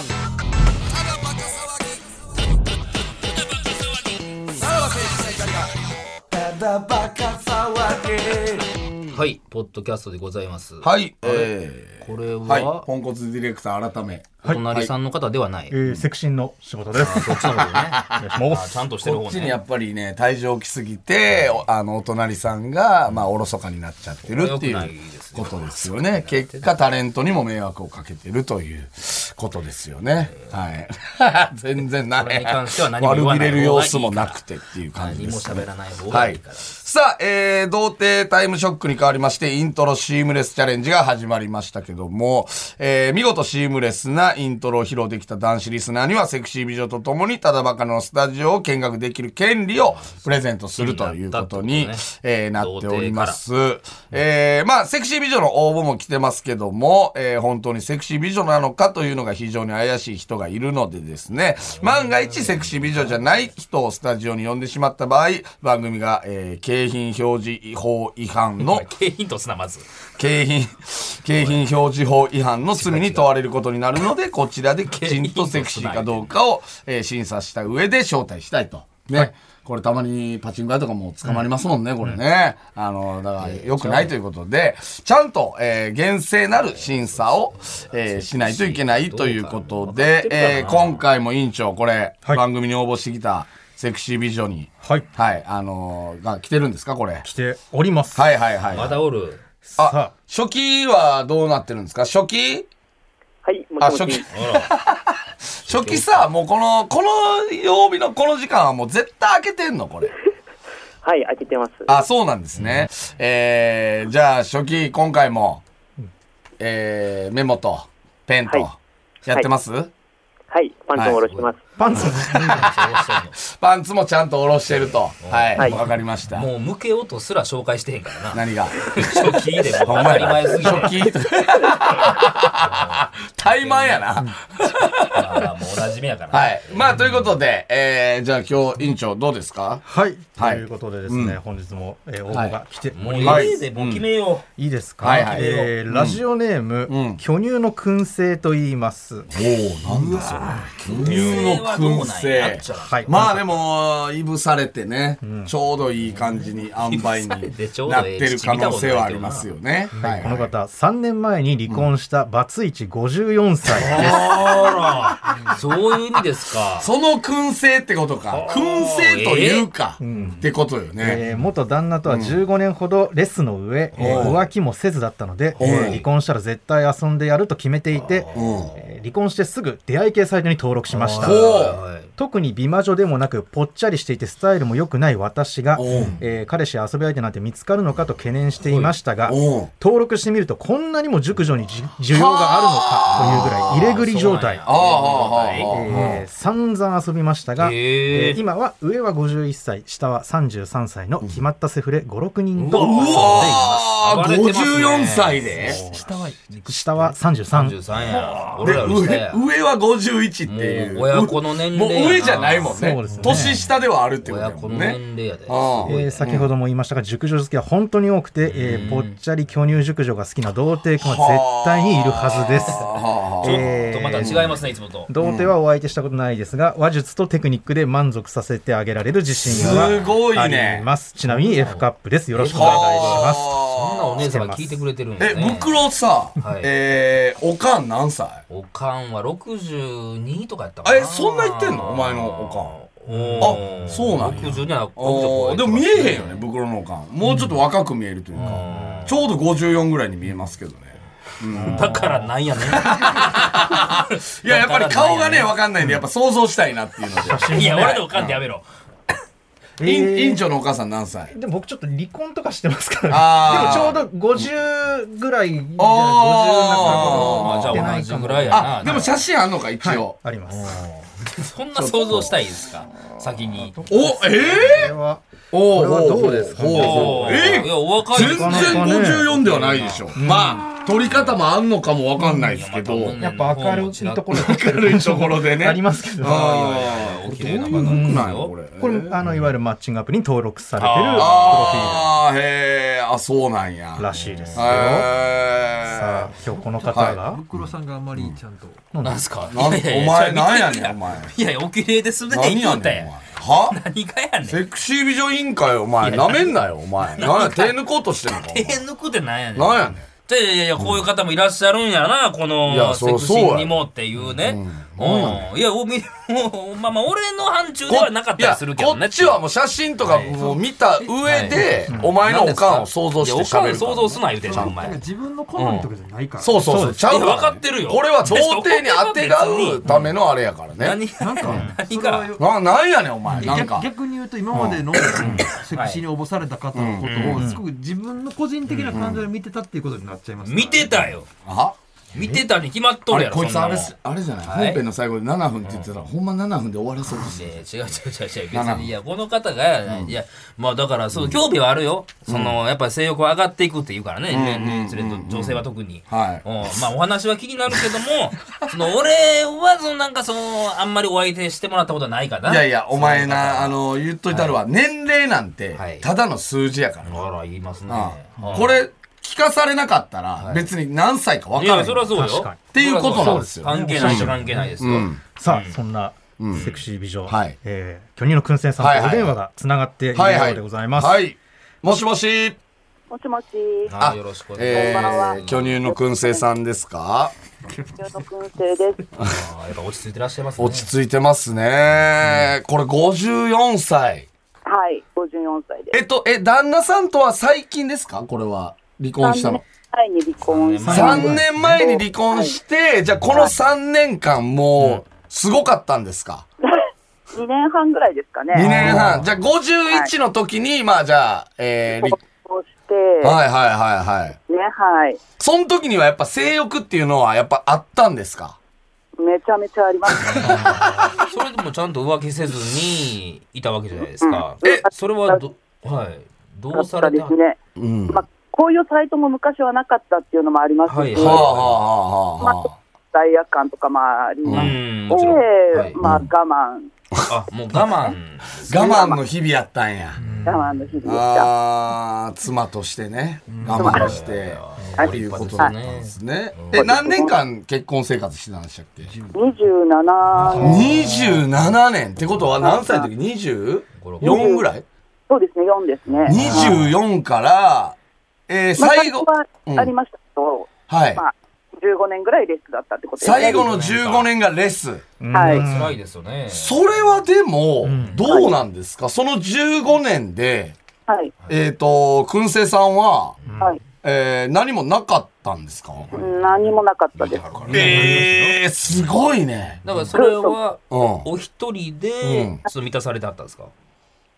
はい、ポッドキャストでございます。はい、えこれは、ー、はい、ポンコツディレクター改め。お隣さんの方ではない。えー、セクシンの仕事です。そっちの方ね。もうあちゃんとしてるこ方っちにねや。っぱりね、体重置きすぎて、おあの、お隣さんが、まあ、おろそかになっちゃってるっていこれ良くないうですねことですよね。結果、タレントにも迷惑をかけてるということですよね。はい。 全然なこれいに関しては何も悪言わびないれ方がるいい様子もなくてっていう感じ何でもすね。喋らない方がはいいいから。。さあ、えー、童貞タイムショックに変わりまして、イントロシームレスチャレンジが始まりましたけども、えー、見事シームレスなイントロを披露できた男子リスナーには、セクシー美女とともに、ただバカのスタジオを見学できる権利をプレゼントするということになったってことねえーなっております。えー、まあ、セクシー美女の応募も来てますけども、えー、本当にセクシー美女なのかというのが非常に怪しい人がいるのでですね、万が一セクシー美女じゃない人をスタジオに呼んでしまった場合、番組が、えー、景品表示法違反の、景品とすな、まず。景品、景品表示法違反の罪に問われることになるので、こちらできちんとセクシーかどうかを、えー審査した上で招待したいと。ね。これたまにパチンコ屋とかも捕まりますもんね、これね。あの、だから良くないということで、ちゃんと、えー厳正なる審査を、えーしないといけないということで、えー今回も委員長、これ、はい番組に応募してきたセクシー美女に、はい。はい、あのが来てるんですか、これ。来ております。はいはいはい。まだおる。あさあ、、初期はどうなってるんですか初期はい、もあ、しも初期し。。 初期さ、もうこの、この曜日のこの時間はもう絶対開けてんのこれ。はい、開けてます。あ、そうなんですね。えー、じゃあ初期、今回も、えー、メモと、ペンとは、やってます、はい、パンツも下ろしてます。パンツ。 パンツもちゃんと下ろしてると。はい。わは、いかりました。もう向けようとすら紹介してへんからな。何が初期でもうほん当またやり前すぎて。初 期怠慢やな。まあまあもうおなじみやから。はい。まあ、ということで、えー、じゃあ今日、委員長どうですかはい。とはいいうことでですね、本日も、えー応募が来てもおうりいます。いで、もう決めよいいですか、はいはいえーラジオネーム、うん巨乳の燻製と言います。おおなんだそれう。牛の燻製はい。まああ、でもいぶされてね、ちょうどいい感じに塩梅になてちょうっどてええる可能性はありますよねはいこの方、3年前に離婚したバツイチ54歳です。あら、そういう意味ですか。その燻製ってことか燻製というか、ってことよね、えー元旦那とは15年ほどレスの上、えーおう浮気もせずだったので、えうー離婚したら絶対遊んでやると決めていて、うんえー離婚してすぐ出会い系サイトに登録しましたおうはい特に美魔女でもなくぽっちゃりしていてスタイルも良くない私がおう、えー彼氏や遊び相手なんて見つかるのかと懸念していましたがおう登録してみるとこんなにも熟女にじ需要があるのかというぐらい入れ食り状態あ、ああああああえー散々遊びましたが、へーえー今は上は51歳下は33歳の決まったセフレ56人と遊んでいああま暴れてますね54歳です下は下は33 33や。で俺らよ上り下や。上は51っていうもう親子の年もう齢やな。上じゃないもんねそうですね年下ではあるってこと親やも子のん年ね齢やで。ああえー先ほども言いましたが熟女好きは本当に多くて、えーぽっちゃり巨乳熟女が好きな童貞君は絶対にいるはずです。ああえーとまた違いますね、いつもと。童貞はお相手したことないですが、話術とテクニックで満足させてあげられる自信はすごいあねります。ちなみに F カップです。よろしくお願いします。そんなお姉様聞いてくれてるんえや、ね。袋さ、はいえー、おかん何歳おかんは62とかやったかな。え、そんな言ってんのお前のおおーあそうなんや60にはかん。おーでも見えへんよね、袋のおかん。もうちょっと若く見えるというか、ちょうど54ぐらいに見えますけどね。だからなんやねん。いや、やっぱり顔がね、だからなんやねわかんないんで、やっぱ想像したいなっていうので。 いや、俺のおかんってやめろ。え委員ー委員長のお母さん何歳でも僕ちょっと離婚とかしてますからあーね。でもちょうど50ぐらいじゃない、50あまあ、じゃあ半ば出な同いじかもぐらいやな。あ、でも写真あんのか、一応。あります。そんな想像したいですか先に。お、えこれはー、おこれはどうですかねおーえいーや、お若い全然54ではないでしょ。まあ、撮り方もあんのかもわかんないですけど、やっぱ明るいところ明るいところでね。ありますけど、ああ、おこ綺れ麗どなう方いう服なんですなんやよこれ。これあのいわゆるマッチングアプリに登録されてるプロフィール。ああ、へえ、あ、そうなんや。らしいですへよ。ーさあ、今日この方が、黒さんがあんまりちゃんと、なんすかなんいやいやお前いやなんやねんい やお前いやいや、お綺麗ですね。何やねん、お前。は言うたやん。何がやねん。セクシー美女委員会、お前、なめんなよ、お前。なんや、手抜こうとしてんのか。手抜くってなんやねん。お前なんやねん。いやいやいや、こういう方もいらっしゃるんやな、いやこのそセうクシーにもっていうね。うん。いや、おみ まあまあ、俺の範疇ではなかったりするけどいやね。こっちはもう写真とかもう見た上で、お前のおかんを想像してい喋やおるかかんら想像すな言うてんの、おなんか前。自分の好みとかじゃないから、そうそうそうちゃういや分かってるよこれは童貞にあてがうためのあれやからね何が、何それはが。よななんやねんお前なん逆か逆に言うと今までのセクシーにおぼされた方のことをすごく自分の個人的な感情で見てたっていうことになっちゃいますからね見てたよ。あ見てたに決まっとるやろ、そんなもん。あれじゃないはいの最後で7分って言ってたらほんま7分で終わらそうとしいてやいや違う違う違う違う別なにいやこの方が、いやまあだからそう興味はあるよ、そのやっぱ性欲は上がっていくっていうからね、年齢につれと女性は特に、はいうんまあお話は気になるけ どもその俺はそのなんかそのあんまりお相手してもらったことはないかないいやいやお前なあの言っといたるわ年齢なんはていただの数字やからあら言いますねなはいこれ聞かされなかったら別に何歳か分いからやないそれはそうよ確かにっていうことなんですよ関係ないっちゃ関係ないですよ、うんさあ、そんなセクシー美女、はいえー巨乳の燻製さんとお電話がつながっているよはいはういでございます。はいもしもしもしもし、はあいよろしくお願いしえこんばんはー、巨乳の燻製さんですか京都燻製です。ます、あーやっぱ落ち着いてらっしゃいますね落ち着いてますね、これ54歳はい、五十四歳です。えっとえ旦那さんとは最近ですかこれは離婚した三の年前に離婚し3年前に離婚して、じゃあこの3年間もうすごかったんですか、二年半ぐらいですかね。 2年半じゃあ51の時に、まあじゃあえー、離離婚して、はいはいはいはいね、はい、その時にはやっぱ性欲っていうのはやっぱあったんですかめちゃめちゃあります。それでもちゃんと浮気せずにいたわけじゃないですか。えそれはど、はい、どあうっさたれでたすね。うんまあ、こういうサイトも昔はなかったっていうのもありますし、はいはあはあはあはあ罪悪感とかもありうまして、ん、もちろん。はい、まあ、我慢、あ、もう我慢です。我慢の日々やったんや。我慢の日々でした。ああ、妻としてね。我慢して。はいということはだっいたんですね。え、何年間結婚生活してたんでしたっけ二十七年、 ?27 年ってことは何歳の時 ?24 ぐらいそうですね、四ですね。 ?24 から、えーまあ最後、最はありましたけど、はい。まあ十五年ぐらいレスだったってことですね。最後の15年がレス。はい。辛いですよね。それはでも、どうなんですかその15年で、はい。えっと、燻製さんは、はい。えー何もなかったんですか何もなかったです。ええー、すごいね。だからそれは、うん。お一人うでん、その満たされてあったんですか、